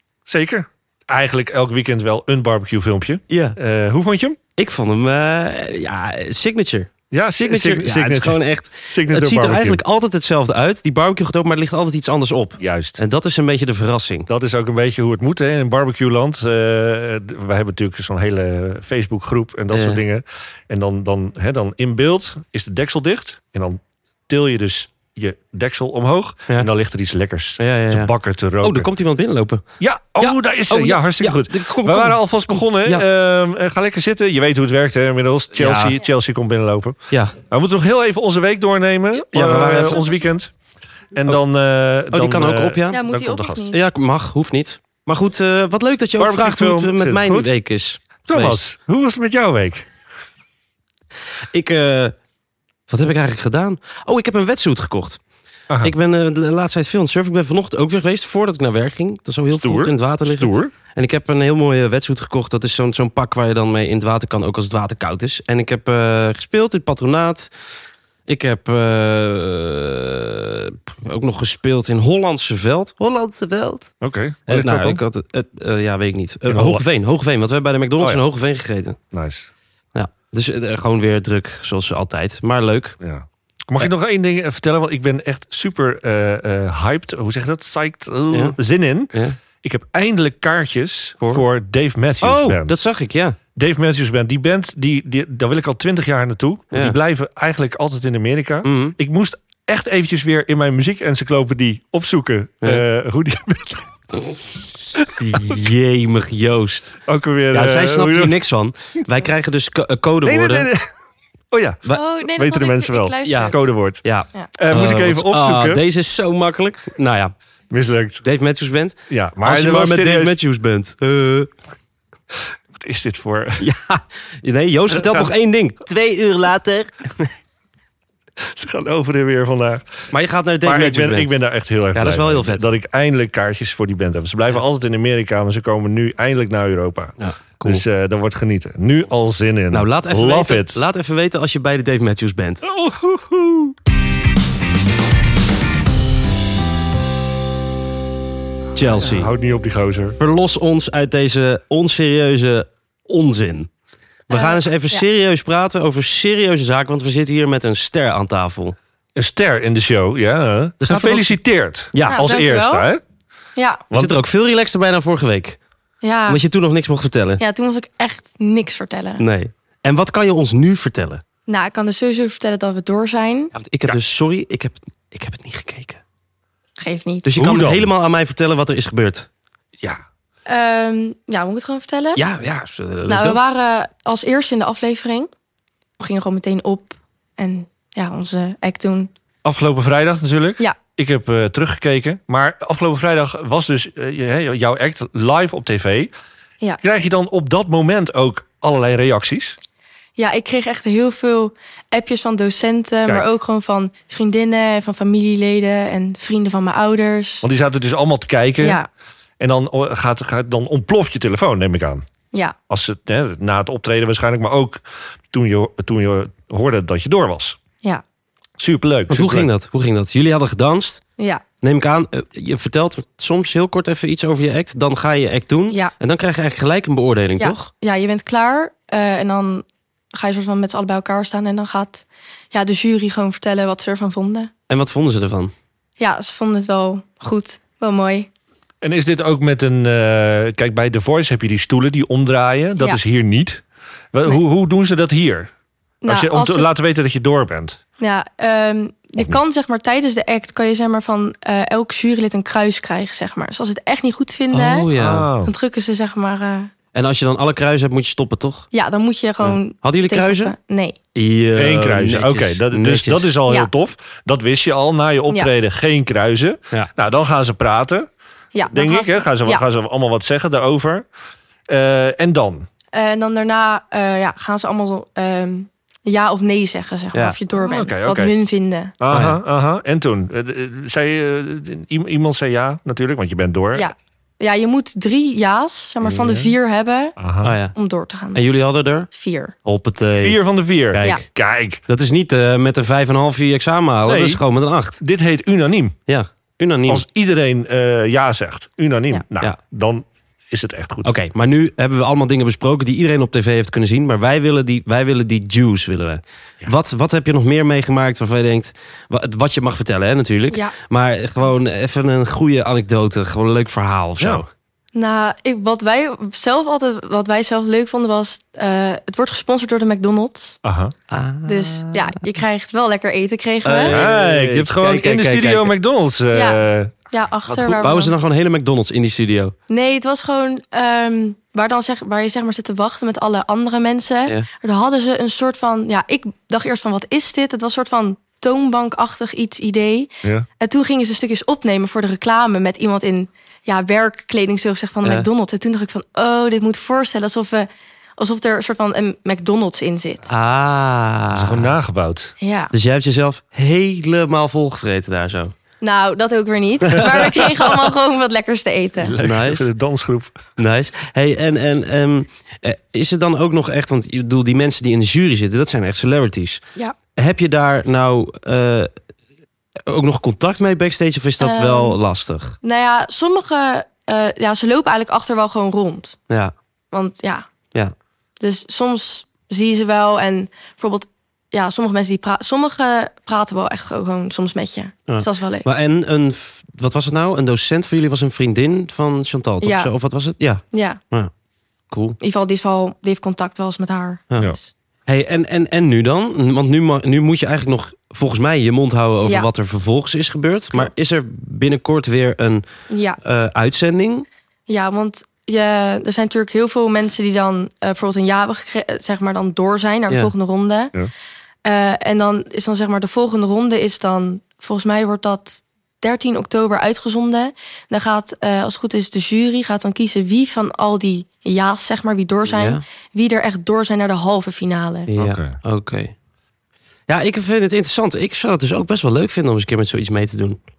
zeker. Eigenlijk elk weekend wel een barbecue filmpje. Ja. Eh, hoe vond je hem? Ik vond hem, eh, ja, signature. Ja, Signature, ja, het is gewoon echt... signature Het ziet er barbecue. eigenlijk altijd hetzelfde uit. Die barbecue gaat open, maar er ligt altijd iets anders op. Juist. En dat is een beetje de verrassing. Dat is ook een beetje hoe het moet hè, in barbecueland. Eh d- we hebben natuurlijk zo'n hele Facebookgroep en dat Ja. soort dingen. En dan, dan, hè, dan in beeld is de deksel dicht. En dan til je dus je deksel omhoog. Ja. En dan ligt er iets lekkers Ja, ja, te ja. bakken, te roken. Oh, er komt iemand binnenlopen. Ja, oh, Ja. daar is ze. Oh, ja, hartstikke ja. goed. Kom, kom. We waren alvast begonnen. Ehm, eh, ga lekker zitten. Je weet hoe het werkt hè, inmiddels. Chelsea, Ja. Chelsea komt binnenlopen. Nou, Ja. oh, We moeten nog heel even onze week doornemen. Ja, we Eh, waren even- ons weekend. En dan... eh, Oh, die dan, kan ook eh, op, ja. Ja, moet Dan die komt op de of gast. niet? Ja, mag, hoeft niet. Maar goed, eh, wat leuk dat je ook Barbecue vraagt hoe het film eh, met zit mijn goed. week is. Thomas, hoe was het met jouw week? Ik, eh, wat heb ik eigenlijk gedaan? Oh, ik heb een wetsuit gekocht. Aha. Ik ben eh, de laatste tijd veel aan het surfen. Ik ben vanochtend ook weer geweest, voordat ik naar werk ging. Dat is al heel Stoer. vroeg in het water liggen. Stoer. En ik heb een heel mooie wetsuit gekocht. Dat is zo'n zo'n pak waar je dan mee in het water kan, ook als het water koud is. En ik heb eh, gespeeld in het patronaat. Ik heb eh, ook nog gespeeld in Hollandse Veld. Hollandse Veld? Oké. Eh, Waar ligt nou, dat dan? ik had, het- het- eh, ja, weet ik niet. Eh, In Holland. Hoogeveen, Hoogeveen. Want we hebben bij de McDonald's Oh, in Hoogeveen gegeten. Nice. Ja, dus eh, gewoon weer druk, zoals altijd. Maar leuk. Ja. Mag ik nog één ding eh, vertellen? Want ik ben echt super eh, eh, hyped. Hoe zeg je dat? Psyched. Eh, Ja. Zin in. Ja. Ik heb eindelijk kaartjes Voor? voor, Dave Matthews Oh, Band. dat zag ik, ja. Dave Matthews Band. Die band, die, die, daar wil ik al twintig jaar naartoe. Ja. Die blijven eigenlijk altijd in Amerika. Mhm. Ik moest echt eventjes weer in mijn muziekencyclopedie opzoeken... Ja. eh, hoe die band Jemig Joost. ook alweer... Ja, eh, zij snapt hoe die- hier niks van. Wij krijgen dus co- eh, Nee, nee, nee, codewoorden. nee. Oh ja, Wa- Oh, nee, dat Weten had de ik- mensen ik wel. luister. Ja. codewoord. Ja. Eh, moest ik Oh, even wat- ah, opzoeken. deze is zo makkelijk. Nou ja, Mislukt. Dave Matthews Band. Ja, maar, Maar als je er maar was met Dave serieus- Matthews bent. Eh, Wat is dit voor... ja, nee, Joost vertelt nog één ding. Twee uur later. Ze gaan over en weer vandaag. Maar je gaat naar Dave Maar ik Matthews ben, Band. ik ben daar echt heel erg Ja, dat blij is wel mee. heel vet. Dat ik eindelijk kaartjes voor die band heb. Ze blijven altijd in Amerika, maar ze komen nu eindelijk naar Europa. Ja. Cool. Dus eh daar wordt genieten. Nu al zin in. Nou, laat even, Love weten, it. laat even weten als je bij de Dave Matthews bent. Oh, hoe, hoe. Chelsea. Houd niet op die gozer. verlos ons uit deze onserieuze onzin. We Eh, gaan eens even ja. serieus praten over serieuze zaken, want we zitten hier met een ster aan tafel. Een ster in de show, ja. staat er ook- Gefeliciteerd. Ja, Nou, Als dankjewel. eerste, hè? Ja, we zitten er ook veel relaxter bij dan vorige week. ja. Omdat je toen nog niks mocht vertellen. ja, toen moest ik echt niks vertellen. Nee. En wat kan je ons nu vertellen? Nou, ik kan dus sowieso vertellen dat we door zijn. Ja, want ik heb dus, sorry, ik heb, ik heb het niet gekeken. Geeft niet. Dus je Hoe kan dan? helemaal aan mij vertellen wat er is gebeurd. Ja. Ehm, ja, we moeten gewoon vertellen. Ja, ja. eh, let's nou, we go. waren als eerste in de aflevering. We gingen gewoon meteen op. En ja, onze act doen. Afgelopen vrijdag natuurlijk. Ja. Ik heb eh, teruggekeken. Maar afgelopen vrijdag was dus eh, je- hè, jouw act live op tv. Ja. Krijg je dan op dat moment ook allerlei reacties? Ja, ik kreeg echt heel veel appjes van docenten. Kijk. Maar ook gewoon van vriendinnen, en van familieleden en vrienden van mijn ouders. Want die zaten dus allemaal te kijken. Ja, En dan, oh, gaat, gaat, dan ontploft je telefoon, neem ik aan. ja, Als het, hè, na het optreden waarschijnlijk, maar ook toen je, toen je hoorde dat je door was. ja, Superleuk. Want hoe ging dat? Hoe ging dat? Jullie hadden gedanst. ja, Neem ik aan, eh, je vertelt soms heel kort even iets over je act. Dan ga je je act doen. ja. En dan krijg je eigenlijk gelijk een beoordeling, Ja. toch? Ja, je bent klaar. eh, en dan ga je soort van met z'n allen bij elkaar staan. En dan gaat ja, de jury gewoon vertellen wat ze ervan vonden. En wat vonden ze ervan? Ja, ze vonden het wel goed. Wel mooi. En is dit ook met een... eh, kijk, bij The Voice heb je die stoelen die omdraaien. Dat Ja. is hier niet. Wel, Nee. Hoe, hoe doen ze dat hier? als Nou, je, om als te het- laten weten dat je door bent. ja, ehm, je kan zeg maar tijdens de act kan je zeg maar van eh, elk jurylid een kruis krijgen zeg maar. Dus als ze het echt niet goed vinden, Oh ja. Oh. dan drukken ze zeg maar. eh, En als je dan alle kruisen hebt, moet je stoppen, toch? ja, dan moet je gewoon. Hadden jullie kruisen? tegenstappen. Nee. Ja, Geen kruisen. Oké, Ehm, netjes, dat, dus netjes. dat is al Ja. heel tof. Dat wist je al na je optreden. Geen kruisen. Ja. Nou, dan gaan ze praten, Ja, dan denk gaan ik. ze- Hè? Gaan, ze, ja. gaan ze allemaal wat zeggen daarover. Eh, en Oh, dan? En dan daarna eh, ja, gaan ze allemaal ehm, ja of nee zeggen, zeg maar. Ja. Of je door Oh, bent. oké, Wat oké. hun vinden. Aha, ja. aha. En toen? Eh, eh, Zei, eh, i- iemand zei ja, natuurlijk, want je bent door. Ja. ja, je moet drie ja's, zeg maar, van de Ja. vier hebben Aha. Ah, ja. om door te gaan. En jullie hadden er? Vier. Op het. eh, Vier van de vier. Kijk. Ja. Kijk, Dat is niet eh, met een 5,5 je examen halen. Nee. Oh. Dat is gewoon met een 8. dit heet unaniem. Ja, unaniem. Als iedereen eh, ja zegt, unaniem, Ja. Nou, Ja. dan is het echt goed. Oké, maar nu hebben we allemaal dingen besproken die iedereen op tv heeft kunnen zien. Maar wij willen die, wij willen die juice, willen we. Wat, wat heb je nog meer meegemaakt waarvan je denkt... wa- Wat je mag vertellen, hè, natuurlijk. Ja. Maar gewoon even een goede anekdote. Gewoon een leuk verhaal of zo. Ja. Nou, ik, wat wij zelf altijd, wat wij zelf leuk vonden was, eh, het wordt gesponsord door de McDonald's. Aha. Ah. Dus ja, je krijgt wel lekker eten, kregen we. Eh, ja. Kijk, je hebt gewoon Kijk, in de kijk, kijk, studio kijk. McDonald's. eh, Ja. ja, Wat achter goed, waar we bouwen ze dan dan- gewoon hele McDonald's in die studio? Nee, het was gewoon ehm, waar, dan zeg, waar je zeg maar zit te wachten met alle andere mensen. Ja. Daar hadden ze een soort van, ja, ik dacht eerst van, wat is dit? Het was een soort van toonbankachtig iets idee. ja. En toen gingen ze stukjes opnemen voor de reclame met iemand in ja, werkkleding, zo gezegd, van de Ja. McDonald's. En toen dacht ik van, oh, dit moet voorstellen alsof, we, alsof er een soort van een McDonald's in zit. Dat is Ah. gewoon nagebouwd. Ja, Dus jij hebt jezelf helemaal volgevreten daar zo. nou, dat ook weer niet. Maar we kregen allemaal gewoon wat lekkers te eten. Leuk, Nice. even de dansgroep. Nice. Hey, en, en ehm, eh, is het dan ook nog echt, want ik bedoel, die mensen die in de jury zitten, dat zijn echt celebrities. Ja. Heb je daar nou eh, ook nog contact mee backstage of is dat Ehm. wel lastig? Nou ja, sommige, eh, ja, ze lopen eigenlijk achter wel gewoon rond. Ja, Want ja, ja. dus soms zie je ze wel. En bijvoorbeeld, ja, sommige mensen die praten, sommige praten wel echt gewoon soms met je. Dus dat is wel leuk. Maar en een, v- wat was het nou? Een docent van jullie was een vriendin van Chantal, toch? Ja. Zo, of wat was het? Ja, Ja, in cool. ieder geval, die, is wel, die heeft contact wel eens met haar. Ja. Dus- Hey, en, en, en nu dan? Want nu, ma- nu moet je eigenlijk nog, volgens mij, je mond houden over Ja. wat er vervolgens is gebeurd. Maar is er binnenkort weer een Ja, eh, uitzending? ja want je, er zijn natuurlijk heel veel mensen die dan eh, bijvoorbeeld een jaar eh, zeg maar, dan door zijn naar de Ja. volgende ronde. Ja. Eh, en dan is dan zeg maar de volgende ronde is dan, volgens mij wordt dat 13 oktober uitgezonden. Dan gaat, eh, als het goed is, de jury gaat dan kiezen wie van al die ja's, zeg maar, wie door zijn, Ja. wie er echt door zijn naar de halve finale. Ja, Oké. oké. Ja, ik vind het interessant. Ik zou het dus ook best wel leuk vinden om eens een keer met zoiets mee te doen.